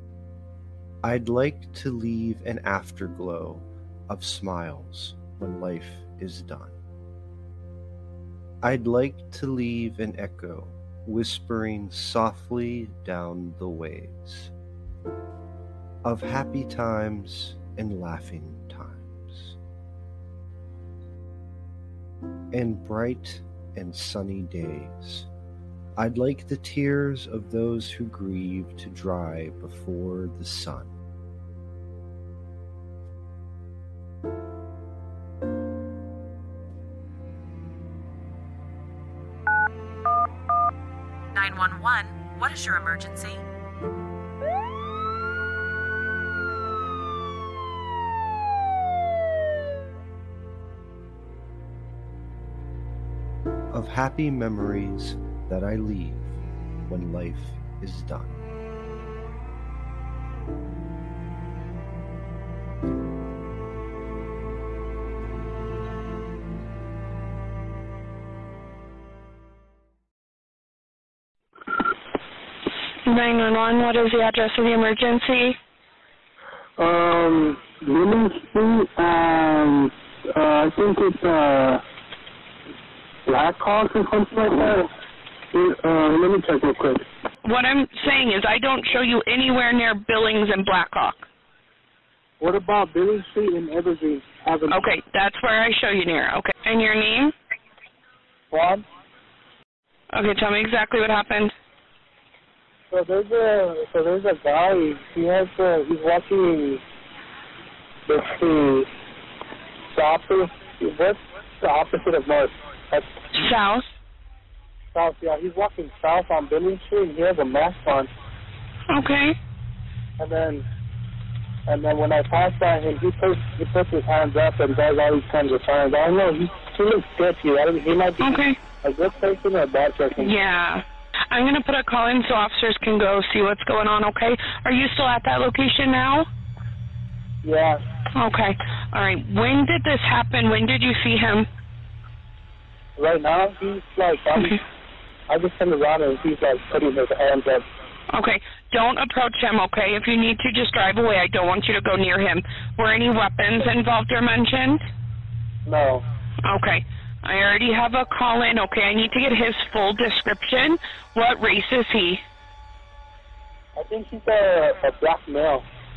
I'd like to leave an afterglow of smiles when life is done. I'd like to leave an echo whispering softly down the ways of happy times and laughing and bright and sunny days. I'd like the tears of those who grieve to dry before the sun. Nine one one. What is your emergency? Happy memories that I leave when life is done. Nine one one. What is the address of the emergency? Um, William Street, um, uh, I think it's, uh, Blackhawk or something like that. Uh, let me check real quick. What I'm saying is, I don't show you anywhere near Billings and Blackhawk. What about Billy Street and Evergreen Avenue? Okay, that's where I show you near. Okay, and your name? Juan? Okay, tell me exactly what happened. So there's a so there's a guy. He has uh, he's walking. Let's see. The opposite. What's the opposite of north? South. south. Yeah, he's walking south on Billing Street. He has a mask on. Okay. And then, and then when I pass by him, he puts he puts his hands up and does all these kinds of signs. I don't know. He he looks sketchy. I don't, he might be Okay. a good person or a bad person. Yeah. I'm gonna put a call in so officers can go see what's going on. Okay. Are you still at that location now? Yeah. Okay. All right. When did this happen? When did you see him? Right now, he's like I'm. I just turned around and he's like putting his hands up. Okay. Don't approach him, okay? If you need to, just drive away. I don't want you to go near him. Were any weapons involved or mentioned? No. Okay. I already have a call in. Okay, I need to get his full description. What race is he? I think he's a, a black male.